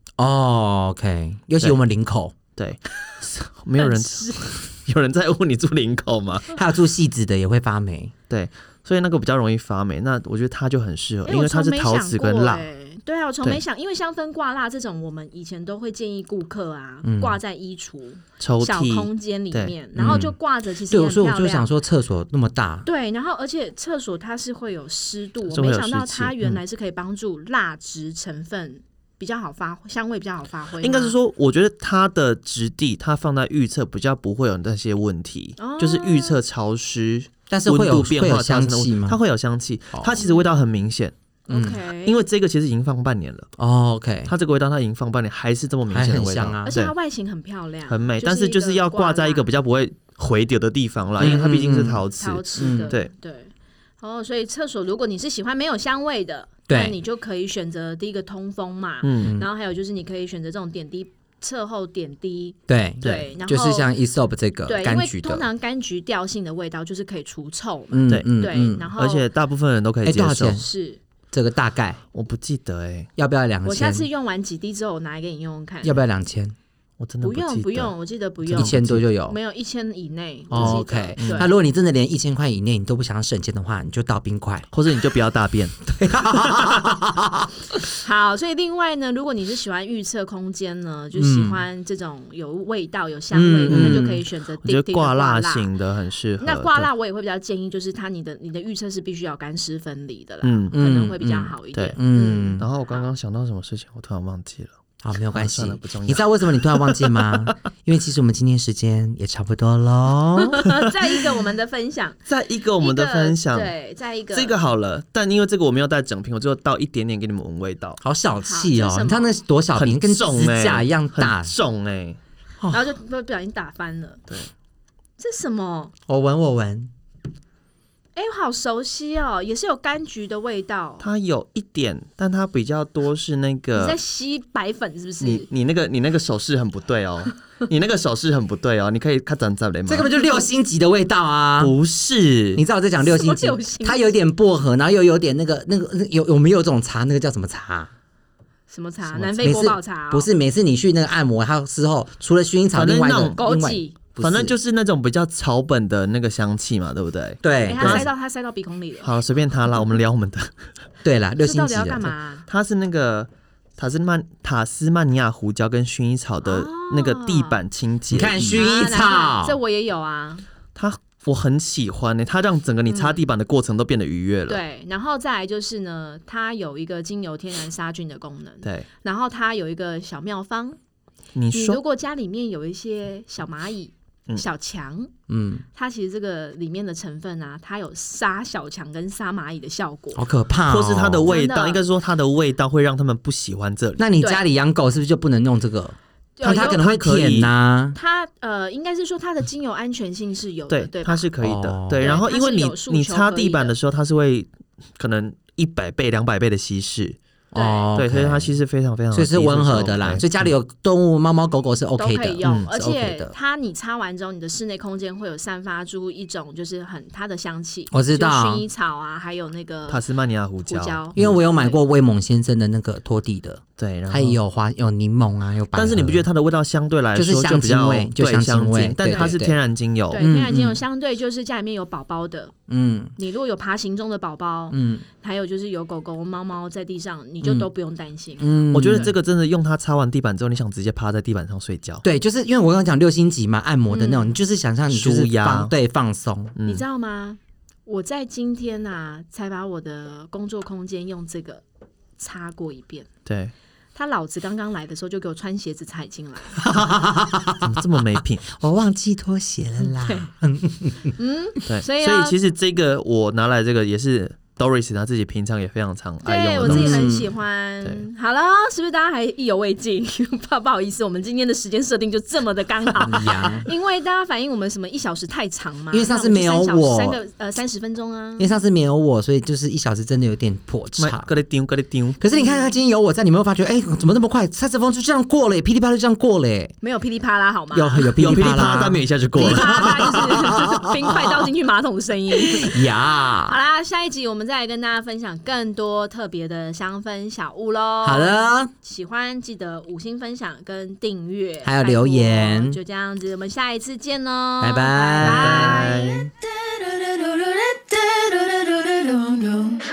哦，OK，尤其对我们林口对， 没有人 有人在乎你住领口吗？还有住戏子的也会发霉，对， 所以那个比较容易发霉。那我觉得它就很适合，哎因我为它从是没陶想瓷过跟蜡。哎对啊，我从对没想，因为香氛挂蜡这种，我们以前都会建议顾客啊嗯挂在衣橱抽小屉。空间里对嗯面，然后就挂着，其实对，也我很所以我漂就想亮。说厕所那么大，对，然后而且厕所它是会有湿度，是我会没有想到湿气它原嗯来是可以帮助蜡质成分比较好发，香味比较好发挥吗。应该是说，我觉得它的质地，它放在预测比较不会有那些问题，哦就是预测潮湿、但是温会有度变会有化造香成的问气吗？哦它会有香气，它其实味道很明显， ，OK，嗯因为这个其实已经放半年了，哦，OK，它这个味道它已经放半年，还是这么明还显的很味道香啊而且它外形很漂亮，很美。但是是就是要挂在一个蜡比较不会回流的地方啦，因为它毕竟是嗯嗯嗯陶瓷，陶瓷的，嗯对对。哦，所以厕所如果你是喜欢没有香味的，对那你就可以选择第一个通风嘛，嗯，然后还有就是你可以选择这种点滴侧后点滴，对，对，然后就是像 e s o p 这个对，因柑为橘通的，常柑橘调性的味道就是可以除臭嘛，嗯对嗯对，嗯，然后而且大部分人都可以哎接多少受钱。是这个大概我不记得哎、要不要两千？我下次用完几滴之后，我拿来给你用用看，要不要两千？我真的不记得用不用，我记得不用一千多就有没。有一千以内我哦记得嗯 OK，对那如果你真的连一千块以内你都不想要省钱的话，你就倒冰块。或者你就不要大 便。好，所以另外呢，如果你是喜欢预测空间呢，就嗯喜欢这种有味道、有香味的，嗯那嗯就可以选择我觉定得定挂的蜡蜡。型的很适合。那挂蜡我也会比较建议，就是它你的你的预测是必须要干湿分离的啦，对，嗯。可能会比较嗯嗯好一对点。 嗯，然后我刚刚想到什么事情，我突然忘记了。好， 没有关系算了不重要。你知道为什么你突然忘记吗？因为其实我们今天时间也差不多喽。再一个，我们的分享，再一个我们的一个分享，对，再一个这个好了，但因为这个我没有带整瓶，我只有倒一点点给你们闻味道， 好小气好这是哦！什么你看那多小瓶，很跟指重哎、甲一样大很。重哎、然后就不不小心打翻了。对，这什么？嗯我闻，我闻，哎、好熟悉哦，也是有柑橘的味道。它有一点，但它比较多是那你在个吸白粉是不你是？你那个你那个手势很不对 哦，你那个手势很不对哦，你可以看长在雷吗？这根本就六星级的味道啊！不是你知道我在讲六星级什么六星级，它有点薄荷，然后又有点那个那个那有我们有一种茶，那个叫什么茶？什么什茶？么南非每国次宝茶哦、不是每次你去那个按摩，它之后除了薰衣草，反正另外一那个种枸另外杞不反正就是那种比较草本的那个香气嘛，对不对？哎、对他塞对到他塞到鼻孔里了。好，随便他啦，我们聊我们 的。对啦，六这星到级底要干嘛的。啊、它是那个塔斯曼塔斯曼尼亚胡椒跟薰衣草啊的那个地板清洁你液。看薰衣啊难怪草这我也有啊。它我很喜欢呢、它让整个嗯你擦地板的过程都变得愉悦了。对，然后再来就是呢，它有一个精油天然杀菌的功能，对，然后它有一个小妙方，你你如说果家里面有一些小蚂蚁、小强，嗯，它其实这个里面的成分啊，它有杀小强跟杀蚂蚁的效果。好可怕、或哦，是它的味真道，的应该说它的味道会让他们不喜欢这里。那你家里养狗是不是就不能用这个？它有它有可能会可以舔呐、它呃，应该是说它的精油安全性是有的，对，对吧它？是可以的。哦对，对然后它因为是你有诉你求擦可地以板的的时候，它是会可能一百倍、两百倍的稀释。对哦，对，所以它 OK 稀释非常非常，所以是温和的啦，所以家里有动物，猫猫狗狗是都 OK 可以的。用，嗯而是 OK 且的它你擦完之后，你的室内空间会有散发出一种就是很它的香气，我就知道薰衣草啊，还有那个塔斯曼尼亚胡胡椒，椒，因为我有买过威猛先生的那个拖地的，对，然后它也有花，有柠檬啊，有百合。但是你不觉得它的味道相对来就是说香比精较味就对香精精味但对它对是对天然精油，对，嗯天然精油嗯相对就是家里面有宝宝的，嗯你如果有爬行中的宝宝，嗯还有就是有狗狗、猫猫在地上，你就都不用担心。嗯，我觉得这个真的用它擦完地板之后，你想直接趴在地板上睡觉，对，就是因为我刚刚讲六星级嘛，按摩的嗯那种，你就是想象你就是舒压放对放松，嗯你知道吗？我在今天呐、才把我的工作空间用这个擦过一遍。对，他老子刚刚来的时候就给我穿鞋子踩进来，啊怎么这么没品？我忘记拖鞋了 啦。对，所所以啊其实这个我拿来这个也是 Doris 她自己平常也非常常哎爱对用我的自东己西。嗯很喜欢。好了，是不是大家还意犹未尽？ 不不好意思，我们今天的时间设定就这么的刚好。因为大家反映我们什么一小时太长嘛，因为上次那没有们就三小时我三个呃三十分钟啊因，为上次没有我，所以就是一小时真的有点破妈差。搁里丢，搁里丢，可是你看他今天有我在，你们会发觉，哎、怎么那么快？蔡子峰就这样过了耶，噼里啪啦就这样过了耶，没有噼里啪啦好吗？有有噼有噼里里啪啪啦，啦但没有一下就噼过里了。啪啦就是 冰块倒进去马桶声音。呀好啦，下一集我们再来跟大家分享更多特别的香氛小物喽。好，的，喜欢记得五星分享跟订阅，还有拜托留言就这样子，我们下一次见喽，拜哦拜拜拜。拜 Day